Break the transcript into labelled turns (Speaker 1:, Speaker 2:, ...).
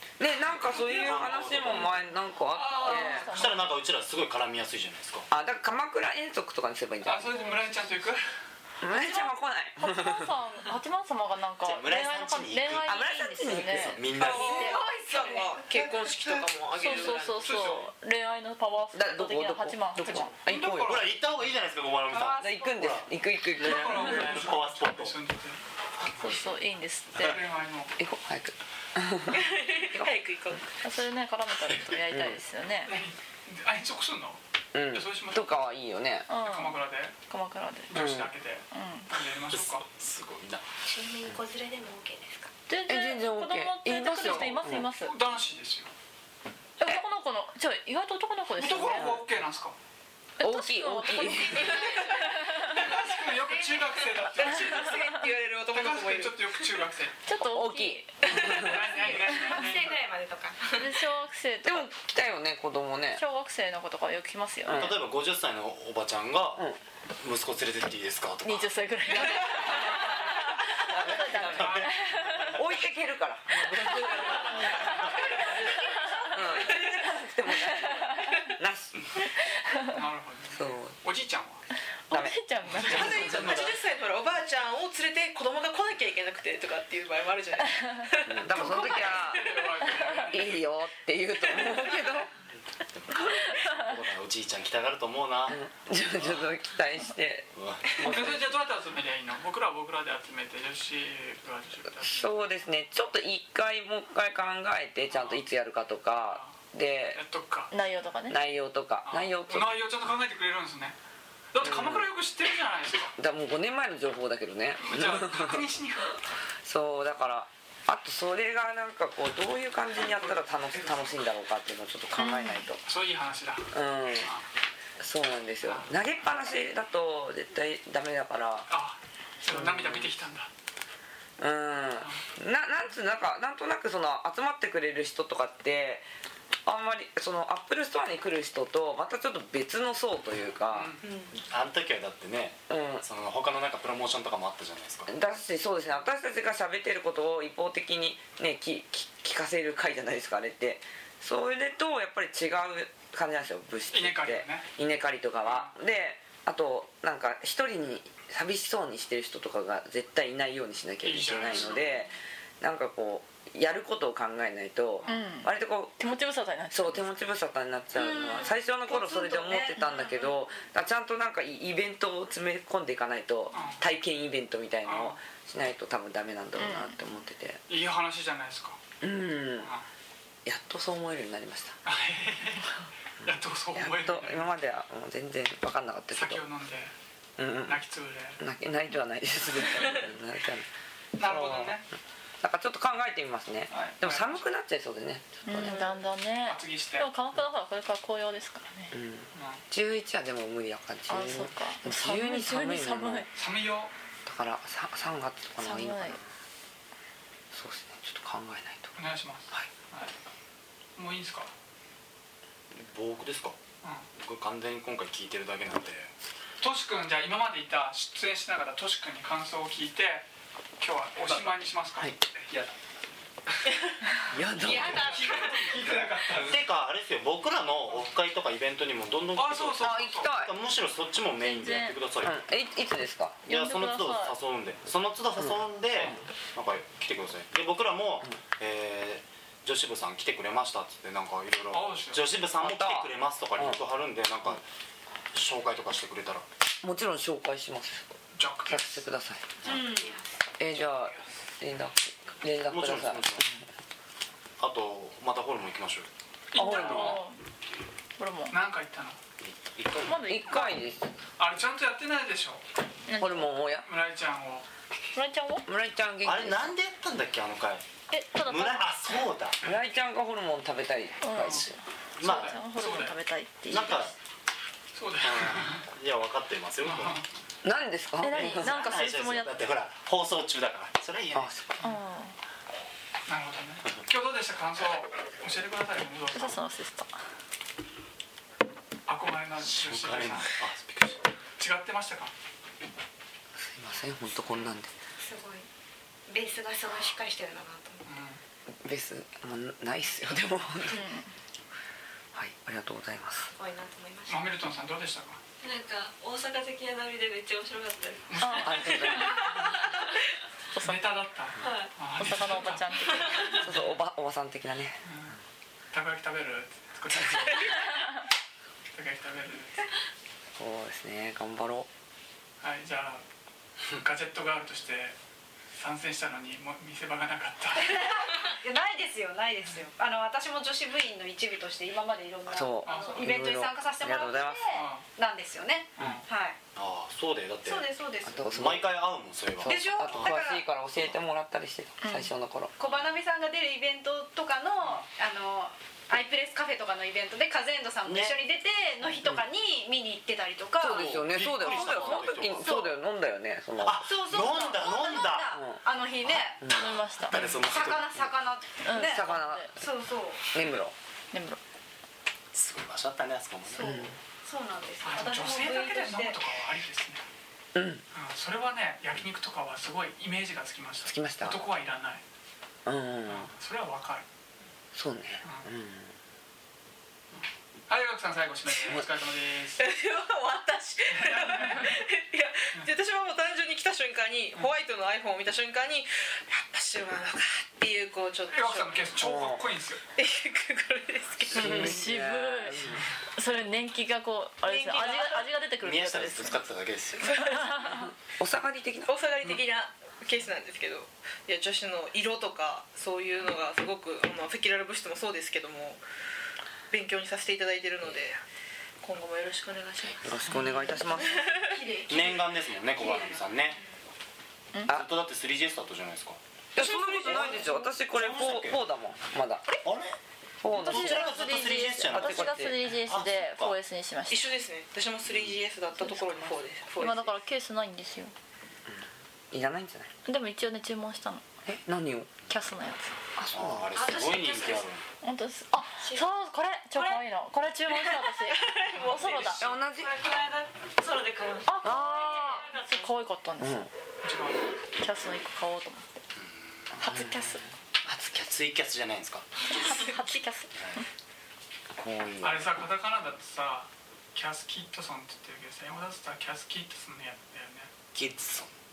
Speaker 1: ねなんかそういう話も前なんかあって
Speaker 2: そしたらなんかうちらすごい絡みやすいじゃないですか
Speaker 1: あだから鎌倉遠足とかにすればいいんじゃ
Speaker 3: あ
Speaker 1: ない
Speaker 3: それで村井ちゃんと行く
Speaker 1: 村井ちゃんは来
Speaker 4: 八
Speaker 1: ない
Speaker 4: 幡さん八幡様がなんか
Speaker 2: じゃあ
Speaker 4: 恋
Speaker 2: 村井
Speaker 4: 愛
Speaker 2: さん
Speaker 4: の
Speaker 2: 家
Speaker 4: 感
Speaker 2: に行く
Speaker 4: 恋愛いいんですよね
Speaker 2: みんなで
Speaker 5: さんが結婚式とかもあげ
Speaker 4: そ
Speaker 5: る
Speaker 4: う
Speaker 5: ぐらい
Speaker 4: そうそうそう恋愛のパワースポ
Speaker 1: だから
Speaker 4: ッ
Speaker 1: ど
Speaker 4: ト
Speaker 1: こ
Speaker 4: 的
Speaker 1: ど
Speaker 4: な
Speaker 1: こ
Speaker 4: 八幡
Speaker 1: ど
Speaker 4: 八
Speaker 1: こ
Speaker 4: 幡
Speaker 1: あ行こうよ
Speaker 2: ほら行った方がいいじゃないですかごまなみさん
Speaker 1: 行くんです行く行く行く
Speaker 3: だから俺
Speaker 2: パワースポット
Speaker 3: 一緒に行って
Speaker 4: そうそういいんです って
Speaker 3: 恋愛の
Speaker 1: 行こう早く
Speaker 5: 早く行こう
Speaker 4: それね絡めたりとかやりたいですよね
Speaker 3: あ遠足すんの
Speaker 1: うん
Speaker 3: そうしましょ
Speaker 1: と
Speaker 3: う
Speaker 1: かはいいよね
Speaker 4: うん
Speaker 3: 鎌倉で
Speaker 4: 鎌倉で
Speaker 3: 女子だけでや
Speaker 4: うん
Speaker 3: りましょうか
Speaker 2: すごいな
Speaker 6: ちなみに子連れでも OK ですか
Speaker 4: 全
Speaker 1: え全然
Speaker 4: 然
Speaker 1: OK
Speaker 4: 子供連れてくる人いますいますえ
Speaker 3: 男子ですよ
Speaker 4: 男の子のちょ意外と男の子です
Speaker 3: 男
Speaker 4: よね
Speaker 3: の子は OK なんですか
Speaker 1: 大きい
Speaker 4: 確
Speaker 1: 大
Speaker 4: か
Speaker 1: き
Speaker 4: に
Speaker 1: い
Speaker 3: 確かによく中学生だって
Speaker 5: 中学生って言われる男の
Speaker 3: 高橋
Speaker 5: 子もい
Speaker 3: 君
Speaker 5: る
Speaker 3: ちょっとよく中学生
Speaker 4: ちょっと
Speaker 1: 大
Speaker 4: 大
Speaker 1: き
Speaker 4: き
Speaker 1: い
Speaker 4: い
Speaker 3: 何何
Speaker 6: 学
Speaker 3: 何
Speaker 6: 生ぐらいまでとか
Speaker 4: で小学生
Speaker 1: で
Speaker 4: と
Speaker 1: も
Speaker 4: か
Speaker 1: 来たよね子供ね
Speaker 4: 小学生の子とかよく来ますよ
Speaker 1: うん
Speaker 2: 例えば50歳のおばちゃんが「息子連れてっていいですか?」とか
Speaker 4: 20歳ぐらいの
Speaker 1: 置いてけるから。うん、置いてかなくても大丈なし
Speaker 3: なるほど
Speaker 1: そう
Speaker 3: おじいちゃんは
Speaker 4: お
Speaker 1: ダメ
Speaker 4: じいちゃんが
Speaker 5: まだ80歳のほらおばあちゃんを連れて子供が来なきゃいけなくてとかっていう場合もあるじゃないですか
Speaker 1: うんでもその時は「いいよ」って言うと思うけど
Speaker 2: おじいちゃん来たがると思うな、
Speaker 1: ちょちょっと期待して
Speaker 2: うわ
Speaker 3: それじゃあどうやって集めりゃいいの僕らは僕らで集めて女子は女子で集めて
Speaker 1: そうですねちょっと一回もう一回考えてちゃんといつやるかとかで
Speaker 3: やっとくか
Speaker 4: 内容とかね
Speaker 1: 内容とか内容とか
Speaker 3: 内容ちゃんと考えてくれるんですねだって鎌倉よく知ってるじゃないですか
Speaker 1: だからもう5年前の情報だけどね
Speaker 3: じゃあ確認しに行く
Speaker 1: そうだからあとそれがなんかこうどういう感じにやったら楽し楽しいんだろうかっていうのをちょっと考えないと
Speaker 3: そういい話だ
Speaker 1: うん、そうなんですよ投げっぱなしだと絶対ダメだから
Speaker 3: あそう涙見てきたんだ
Speaker 1: うんななんつうなんかなんとなくその集まってくれる人とかってあんまりそのアップルストアに来る人とまたちょっと別の層というか、
Speaker 2: あの時はだってね
Speaker 1: うん、
Speaker 2: その他のなんかプロモーションとかもあったじゃないですか
Speaker 1: だしそうですね私たちが喋ってることを一方的にねきき聞かせる回じゃないですかあれってそれとやっぱり違う感じなんですよ物質って
Speaker 3: 稲刈りはね
Speaker 1: 稲刈りとかはであとなんか一人に寂しそうにしてる人とかが絶対いないようにしなきゃいけないのでなんかこうやることを考えないと、
Speaker 4: うん
Speaker 1: 割とこう
Speaker 4: 手持ち無沙汰になっちゃ
Speaker 1: そう手持ち無沙汰になっちゃうのは最初の頃それで思ってたんだけどだからちゃんとなんかイイベントを詰め込んでいかないと
Speaker 3: うん
Speaker 1: 体験イベントみたいの
Speaker 3: う
Speaker 1: をしないと多分ダメなんだろうなって思ってて
Speaker 3: いい話じゃないですか
Speaker 1: うん
Speaker 3: あ
Speaker 1: やっとそう思えるようになりました
Speaker 3: やっとそう思
Speaker 1: や
Speaker 3: える
Speaker 1: っと今まではもう全然分かんなかったけ
Speaker 3: 酒
Speaker 1: ど
Speaker 3: を飲んで
Speaker 1: うんうん
Speaker 3: 泣きつぶ
Speaker 1: 泣け泣いてはないです絶対うん泣いてはない
Speaker 3: れなるほどね
Speaker 1: なんかちょっと考えてみますね
Speaker 3: はい
Speaker 1: でも寒くなっちゃいそうでね
Speaker 4: う、うん、だんだんね
Speaker 3: 厚着して
Speaker 4: でも鎌倉ほらこれから紅葉ですから
Speaker 1: う
Speaker 4: ね
Speaker 1: ん
Speaker 3: うん
Speaker 1: 11はでも無理だから
Speaker 4: あそうか
Speaker 1: 12 12寒いもんな
Speaker 4: 寒
Speaker 3: 寒い
Speaker 4: い
Speaker 3: よ
Speaker 1: だからさ3月とかの方が
Speaker 4: 寒
Speaker 1: い
Speaker 4: い
Speaker 1: いのかなそうですねちょっと考えないと
Speaker 3: お願いします
Speaker 1: はい
Speaker 3: はいもういいんですか
Speaker 2: 僕ですか
Speaker 3: うん
Speaker 2: 僕完全に今回聞いてるだけなんで
Speaker 3: トシ君じゃあ今までいた出演しながらトシ君に感想を聞いて今日はおしまいにしますか
Speaker 1: はい
Speaker 3: いやだ
Speaker 1: やだ
Speaker 3: 聞いてなかった
Speaker 2: てかあれですよ僕らのオフ会とかイベントにもどんどん
Speaker 3: あ
Speaker 2: 来て
Speaker 3: そうそう
Speaker 1: あ行きたい、
Speaker 2: むしろそっちもメインでやってくださいよ
Speaker 1: うん、えいつですか
Speaker 2: いや
Speaker 4: 呼
Speaker 2: そ
Speaker 4: んで
Speaker 2: の
Speaker 4: ください
Speaker 2: 都度誘うんでその都度誘うんで、なんか来てくださいで僕らも、えー女子部さん来てくれましたっつってなんかいろいろ
Speaker 3: あそうです
Speaker 2: 女子部さんも来てくれますとかリンク貼るんでなんか紹介とかしてくれたら
Speaker 1: もちろん紹介します
Speaker 3: ジャック
Speaker 1: 聞かせてください、えじゃあ連絡連絡
Speaker 2: も
Speaker 1: く
Speaker 2: ちろ
Speaker 1: だ
Speaker 2: んです
Speaker 1: さい
Speaker 2: もちろんあとまたホルモン行きましょう
Speaker 3: 行ったの
Speaker 4: これも
Speaker 3: なんか言ったの
Speaker 2: い一回
Speaker 4: まだ
Speaker 1: 一回です
Speaker 3: あれちゃんとやってないでしょ
Speaker 1: ホルモンをや
Speaker 3: 村井ちゃんを
Speaker 4: 村井ちゃんは
Speaker 1: 村井ちゃん元
Speaker 2: あ
Speaker 1: 気
Speaker 2: れ
Speaker 1: です
Speaker 2: なんでやったんだっけあの回
Speaker 4: えただ
Speaker 2: 村あそうだ
Speaker 1: 村井ちゃんがホルモン食べたいとかですよ
Speaker 2: ま
Speaker 4: 村井ちゃん
Speaker 2: あ
Speaker 4: はホルモン食べたいっていう
Speaker 2: なんか
Speaker 3: そうだよ
Speaker 2: いや分かってますよ
Speaker 1: 何ですか
Speaker 4: え何なんかそういうつもりだっ
Speaker 2: だってほら放送中だからそれは言えない
Speaker 1: あ
Speaker 2: です
Speaker 1: そっか
Speaker 4: たうん
Speaker 3: なるほどね今日どうでした感想教えてくださいよどう
Speaker 4: じ
Speaker 3: ぞ
Speaker 4: ゃあそのアシスタント
Speaker 3: 憧れの女子
Speaker 2: 紹
Speaker 3: さん
Speaker 2: 介
Speaker 3: 違
Speaker 2: なあびっくりした
Speaker 3: ってましたか
Speaker 1: すいません本当こんなんです
Speaker 6: ごいベースがすごいしっかりしてるんだなと思って
Speaker 3: う
Speaker 1: ベースもうないっすよでも本当にはいありがとうございます
Speaker 6: すごいなと思いました
Speaker 3: んマミルトンさんどうでしたか
Speaker 7: なんか大阪的なノリでめっちゃ面白かったです
Speaker 1: ありがとうございま
Speaker 3: ネタだった
Speaker 7: はい
Speaker 3: あ
Speaker 4: 大阪のおばちゃん的な
Speaker 1: すそうそうおばおばさん的なね
Speaker 3: たこ焼き食べる作ってたこ焼き食べる
Speaker 1: そうですね頑張ろう
Speaker 3: はいじゃあガジェットガールとして参戦したのにもう見せ場がなかった
Speaker 8: いやないですよないですよあの私も女子部員の一部として今までいろんな
Speaker 1: そう
Speaker 8: あのイベントに参加させてもらって
Speaker 1: ありがとうございます
Speaker 8: なんですよね、
Speaker 3: うん
Speaker 8: はい
Speaker 2: ああそうだよだって
Speaker 8: そうですそうです
Speaker 1: あとその
Speaker 2: 毎回会うもんそういえば
Speaker 1: そう
Speaker 8: でしょ
Speaker 1: あと詳しいから教えてもらったりしてた、最初の頃
Speaker 8: 小花見さんが出るイベントとかのあのアイプレスカフェとかのイベントでカズエンドさんも一緒に出ての日とかに見に行ってたりとか、
Speaker 1: そうですよね
Speaker 2: びっ
Speaker 1: そうだよ
Speaker 2: くり
Speaker 1: そ
Speaker 2: し
Speaker 1: うだよその時にそう
Speaker 2: た
Speaker 1: だよ飲んだよねその
Speaker 2: あ
Speaker 8: そうそうそう
Speaker 2: 飲んだ飲んだ
Speaker 1: うん
Speaker 8: あの日ね
Speaker 4: 飲みました
Speaker 2: 誰その人
Speaker 8: 魚魚
Speaker 4: うん
Speaker 8: ね
Speaker 1: 魚
Speaker 8: そうそう
Speaker 1: 根室
Speaker 4: 根室
Speaker 2: すごい場所だったねあそこも
Speaker 8: そう、
Speaker 2: ね
Speaker 8: そうなんですよ
Speaker 3: あでも
Speaker 8: 私
Speaker 3: 女性
Speaker 8: も部
Speaker 3: だけで
Speaker 8: 員として
Speaker 3: 飲むとかはありですね
Speaker 1: うん
Speaker 3: うんそれはね焼肉とかはすごいイメージがつきました
Speaker 1: つきました
Speaker 3: 男はいらない
Speaker 1: うん
Speaker 3: それはわかる
Speaker 1: そうね
Speaker 3: はい、岩城さん最後締めでお疲れ様です。
Speaker 5: 私いやで私はもう単純に来た瞬間にホワイトの iPhone を見た瞬間にやっぱ白なのかっていうこうちょっと
Speaker 3: 岩城さんのケース超かっこいいんですよ。
Speaker 5: え
Speaker 4: うん
Speaker 5: これですけど
Speaker 4: 渋いそれ年季がこうあれですね味が味が出てくるって
Speaker 2: 宮
Speaker 4: こと
Speaker 2: 下で
Speaker 4: で
Speaker 2: ぶ
Speaker 4: す
Speaker 2: つかってただけですよ
Speaker 1: お下がり的な
Speaker 5: 大下がり的なケースなんですけどいや女子の色とかそういうのがすごく、まあ、セキュラル物質もそうですけども勉強にさせていただいてるので今後もよろしくお願いしま
Speaker 1: よ
Speaker 5: す
Speaker 1: ろしくお願いいたします
Speaker 2: 念願ですもんね小金さんねず
Speaker 1: あ
Speaker 2: っとだって 3GS だったじゃないですか
Speaker 1: いやそんなことないですよ私これフォーフォーだもんまだ
Speaker 2: あれ
Speaker 1: フォーの
Speaker 2: こちらがずっと 3GS じゃなくて
Speaker 4: 私が 3GS で
Speaker 2: あそっか
Speaker 4: 4S にしま
Speaker 5: 一
Speaker 4: し
Speaker 5: 緒ですね私も 3GS だったところに4です
Speaker 4: た今
Speaker 5: 4です
Speaker 4: だからケースないんですよ
Speaker 1: いらないんじゃない
Speaker 4: でも一応ね注文したの
Speaker 1: え何を
Speaker 4: キャスのやつ
Speaker 2: ああれすごい人気ある
Speaker 4: 本当ですあそうこれ超可愛いのこれ注文した私 おそろだ
Speaker 1: 同じ
Speaker 7: この間ソロで買いました
Speaker 4: あ可愛い可愛かったんですよ、キャスの一個買おうと思って初キャス
Speaker 2: 初キャツイキャスじゃないんですか
Speaker 4: 初キャス
Speaker 1: こういう
Speaker 3: あれさ、カタカナだとさ、キャス・キットソンって言ってるけど、英語だとさ、キャス・キットソンのやつだよね。
Speaker 2: キッズソン